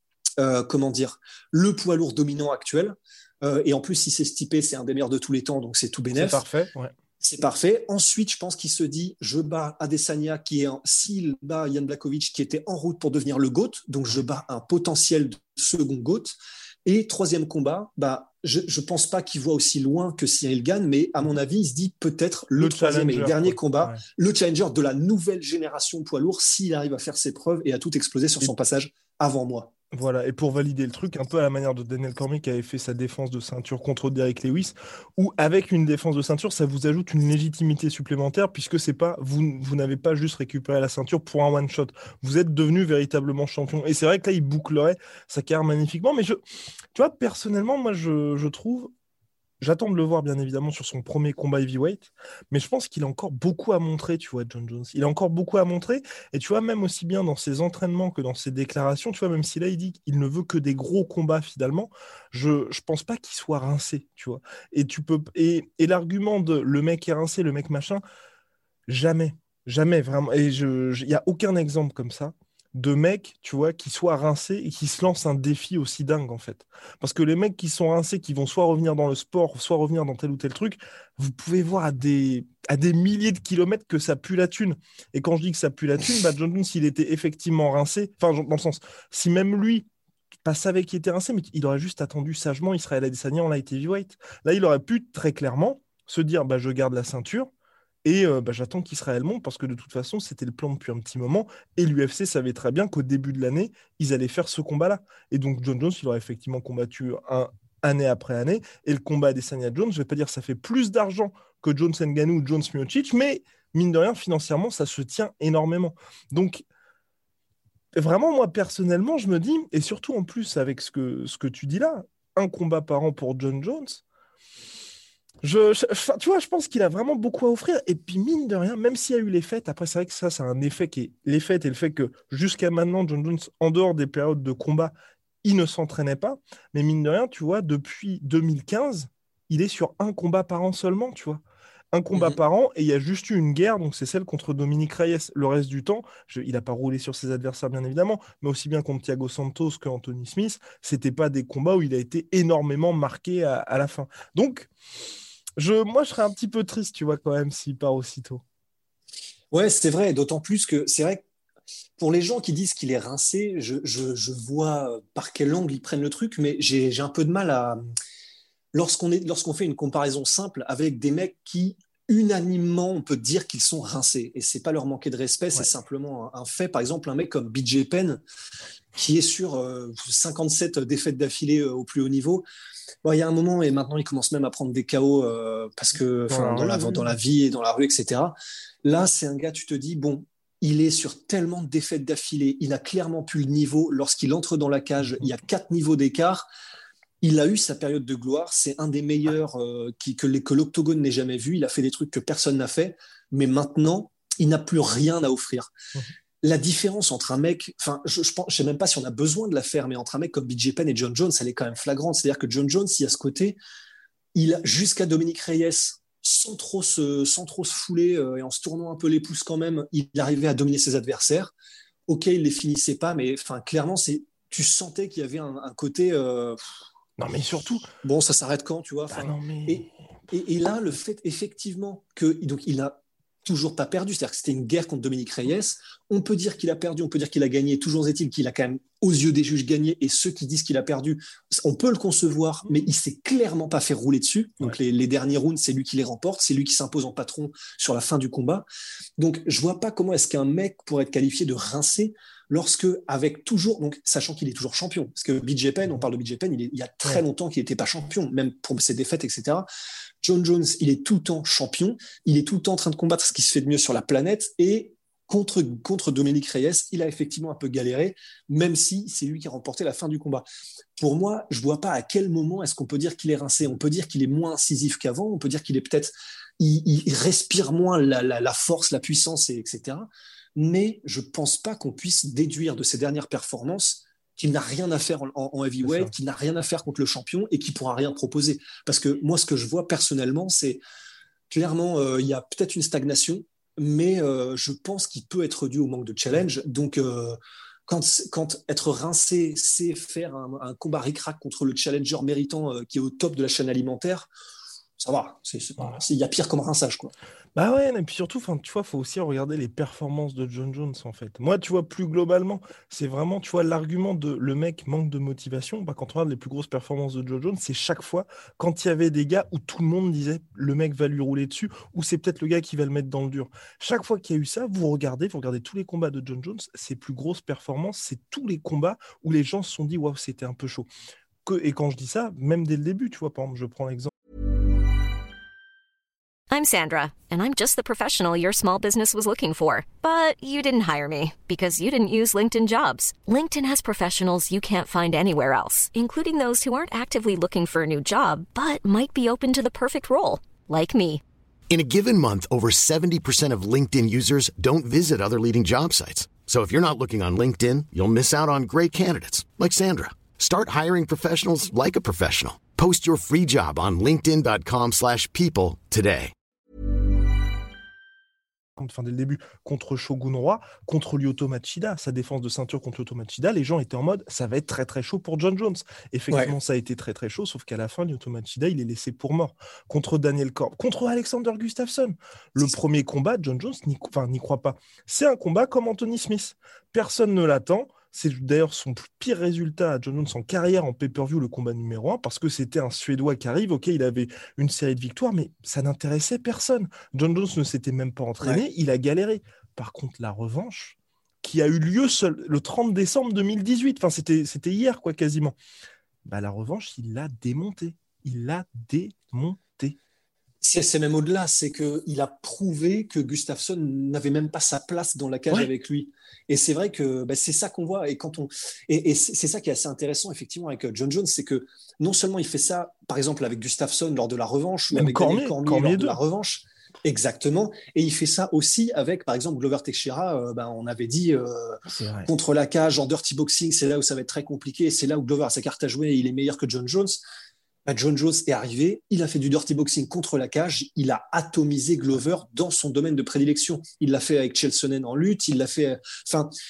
comment dire le poids lourd dominant actuel. et en plus, si c'est Stipe, c'est un des meilleurs de tous les temps, donc c'est tout bénéf. C'est parfait. Ouais. C'est parfait. Ensuite, je pense qu'il se dit, je bats Adesanya, qui est, s'il bat Yann Blakovic, qui était en route pour devenir le GOAT, donc je bats un potentiel second GOAT. Et troisième combat, bah, je ne pense pas qu'il voit aussi loin que Cyril gagne, mais à mon avis, il se dit peut-être le, troisième et dernier combat, le challenger de la nouvelle génération poids lourd, s'il arrive à faire ses preuves et à tout exploser sur son passage avant moi. Voilà, et pour valider le truc, un peu à la manière de Daniel Cormier qui avait fait sa défense de ceinture contre Derek Lewis, où avec une défense de ceinture, ça vous ajoute une légitimité supplémentaire, puisque c'est pas vous, vous n'avez pas juste récupéré la ceinture pour un one-shot. Vous êtes devenu véritablement champion. Et c'est vrai que là, il bouclerait sa carrière magnifiquement. Mais je, tu vois, personnellement, moi, je, je trouve J'attends de le voir, bien évidemment, sur son premier combat heavyweight, mais je pense qu'il a encore beaucoup à montrer, tu vois, John Jones. Il a encore beaucoup à montrer, et tu vois, même aussi bien dans ses entraînements que dans ses déclarations, tu vois, même si là, il dit qu'il ne veut que des gros combats, finalement, je ne pense pas qu'il soit rincé, tu vois. Et, tu peux, et, et l'argument de le mec est rincé, le mec machin, jamais, jamais, vraiment. Et il n'y a aucun exemple comme ça de mecs, tu vois, qui soient rincés et qui se lancent un défi aussi dingue, en fait. Parce que les mecs qui sont rincés, qui vont soit revenir dans le sport, soit revenir dans tel ou tel truc, vous pouvez voir à des, à des milliers de kilomètres que ça pue la thune. Et quand je dis que ça pue la thune, bah, John s'il était effectivement rincé, enfin, dans le sens, si même lui, pas savait qu'il était rincé, mais il aurait juste attendu sagement Israël Adesanya en light heavyweight. Là, il aurait pu très clairement se dire, bah, je garde la ceinture, et bah, j'attends qu'Israël monte parce que de toute façon, c'était le plan depuis un petit moment. Et l'UFC savait très bien qu'au début de l'année, ils allaient faire ce combat-là. Et donc, John Jones, il aurait effectivement combattu un, année après année. Et le combat des Sanya Jones, je ne vais pas dire ça fait plus d'argent que Jones Ngannou ou Jones Miocic, mais mine de rien, financièrement, ça se tient énormément. Donc, vraiment, moi, personnellement, je me dis, et surtout en plus avec ce que, ce que tu dis là, un combat par an pour John Jones, je, tu vois, je pense qu'il a vraiment beaucoup à offrir. Et puis, mine de rien, même s'il y a eu les fêtes, après, c'est vrai que ça, c'est un effet qui est les fêtes et le fait que jusqu'à maintenant, John Jones, en dehors des périodes de combat, il ne s'entraînait pas. Mais mine de rien, tu vois, depuis 2015, il est sur un combat par an seulement, tu vois. Un combat mhm. par an, et il y a juste eu une guerre, donc c'est celle contre Dominique Reyes. Le reste du temps, il n'a pas roulé sur ses adversaires, bien évidemment, mais aussi bien contre Thiago Santos que Anthony Smith, c'était pas des combats où il a été énormément marqué à, à la fin. Donc, je, moi, je serais un petit peu triste, tu vois, quand même, s'il part aussitôt. Ouais, c'est vrai, d'autant plus que c'est vrai que pour les gens qui disent qu'il est rincé, je, je, je, vois par quel angle ils prennent le truc, mais j'ai un peu de mal à. Lorsqu'on fait une comparaison simple avec des mecs qui unanimement, on peut dire qu'ils sont rincés. Et c'est pas leur manquer de respect, c'est simplement un, fait. Par exemple, un mec comme BJ Penn, qui est sur 57 euh, défaites d'affilée euh, au plus haut niveau. Bon, il y a un moment, et maintenant il commence même à prendre des KO euh, parce que dans, la, dans la vie et dans la rue, etc. Là, c'est un gars, tu te dis, bon, il est sur tellement de défaites d'affilée, il a clairement plus le niveau. Lorsqu'il entre dans la cage, il y a quatre niveaux d'écart. Il a eu sa période de gloire. C'est un des meilleurs qui, que, que l'octogone n'ait jamais vu. Il a fait des trucs que personne n'a fait. Mais maintenant, il n'a plus rien à offrir. Mmh la différence entre un mec, enfin, je, je, sais même pas si on a besoin de la faire, mais entre un mec comme BJ Penn et John Jones, elle est quand même flagrante. C'est-à-dire que John Jones, il a ce côté, il jusqu'à Dominique Reyes, sans trop se, sans trop se fouler euh, et en se tournant un peu les pouces quand même, il arrivait à dominer ses adversaires. Ok, il les finissait pas, mais enfin, clairement, c'est, tu sentais qu'il y avait un, côté. Euh, non, mais surtout. Bon, ça s'arrête quand, tu vois. Bah non, mais... et, et, et, là, le fait effectivement que donc il a toujours pas perdu. C'est-à-dire que c'était une guerre contre Dominique Reyes. On peut dire qu'il a perdu, on peut dire qu'il a gagné. Toujours est-il qu'il a quand même, aux yeux des juges, gagné. Et ceux qui disent qu'il a perdu, on peut le concevoir, mais il s'est clairement pas fait rouler dessus. Donc les, derniers rounds, c'est lui qui les remporte, c'est lui qui s'impose en patron sur la fin du combat. Donc je vois pas comment est-ce qu'un mec pourrait être qualifié de rincé lorsque, avec toujours, donc sachant qu'il est toujours champion, parce que BJ Penn, on parle de BJ Penn, il, il y a très longtemps qu'il n'était pas champion, même pour ses défaites, etc. John Jones, il est tout le temps champion, il est tout le temps en train de combattre ce qui se fait de mieux sur la planète et contre, contre Dominique Reyes, il a effectivement un peu galéré, même si c'est lui qui a remporté la fin du combat. Pour moi, je ne vois pas à quel moment est-ce qu'on peut dire qu'il est rincé. On peut dire qu'il est moins incisif qu'avant, on peut dire qu'il est peut-être, il, respire moins la, force, la puissance, etc. Mais je ne pense pas qu'on puisse déduire de ses dernières performances qu'il n'a rien à faire en, heavyweight, qu'il n'a rien à faire contre le champion et qui pourra rien proposer. Parce que moi, ce que je vois personnellement, c'est clairement, euh, il y a peut-être une stagnation, mais euh, je pense qu'il peut être dû au manque de challenge. Donc, euh, quand, quand, être rincé, c'est faire un, un combat ric contre le challenger méritant qui est au top de la chaîne alimentaire, ça va. Il y a pire comme rinçage, quoi. Bah ouais, et puis surtout, tu vois, faut aussi regarder les performances de John Jones, en fait. Moi, tu vois, plus globalement, c'est vraiment, tu vois, l'argument de le mec manque de motivation. Bah, quand on regarde les plus grosses performances de John Jones, c'est chaque fois quand il y avait des gars où tout le monde disait le mec va lui rouler dessus, ou c'est peut-être le gars qui va le mettre dans le dur. Chaque fois qu'il y a eu ça, vous regardez, vous regardez tous les combats de John Jones, ses plus grosses performances, c'est tous les combats où les gens se sont dit, waouh, c'était un peu chaud. Que, et quand je dis ça, même dès le début, tu vois, par exemple, je prends l'exemple I'm Sandra, and I'm just the professional your small business was looking for. But you didn't hire me because you didn't use LinkedIn jobs. LinkedIn has professionals you can't find anywhere else, including those who aren't actively looking for a new job but might be open to the perfect role, like me. In a given month, over 70% of LinkedIn users don't visit other leading job sites. So if you're not looking on LinkedIn, you'll miss out on great candidates like Sandra. Start hiring professionals like a professional. Post your free job on linkedin.com/people today. Enfin dès le début, contre Shogun Roi, contre Lyoto Machida, sa défense de ceinture contre Lyoto Machida, les gens étaient en mode ça va être très très chaud pour John Jones. Effectivement, ça a été très très chaud, sauf qu'à la fin, Lyoto Machida, il est laissé pour mort. Contre Daniel Korb, contre Alexander Gustafsson. Le premier combat, John Jones n'y croit pas. C'est un combat comme Anthony Smith. Personne ne l'attend. C'est d'ailleurs son pire résultat à John Jones en carrière en pay-per-view, le combat numéro un, parce que c'était un Suédois qui arrive. Ok, il avait une série de victoires, mais ça n'intéressait personne. John Jones ne s'était même pas entraîné, il a galéré. Par contre, la revanche, qui a eu lieu seul, le 30 décembre 2018, enfin c'était hier quoi quasiment. Bah, la revanche, il l'a démonté. Il l'a démonté. C'est même au-delà, c'est qu'il a prouvé que Gustafsson n'avait même pas sa place dans la cage avec lui. Et c'est vrai que bah, c'est ça qu'on voit. Et, quand on... et, c'est ça qui est assez intéressant, effectivement, avec euh, John Jones, c'est que non seulement il fait ça, par exemple, avec Gustafsson lors de la revanche, ou avec Cormier, lors de la revanche, Exactement. Et il fait ça aussi avec, par exemple, Glover Teixeira. Euh, ben, on avait dit euh, contre la cage en dirty boxing, c'est là où ça va être très compliqué. C'est là où Glover a sa carte à jouer et il est meilleur que John Jones. Bah, John Jones est arrivé, il a fait du dirty boxing contre la cage, il a atomisé Glover dans son domaine de prédilection. Il l'a fait avec Chelsonen en lutte, il l'a fait. Enfin,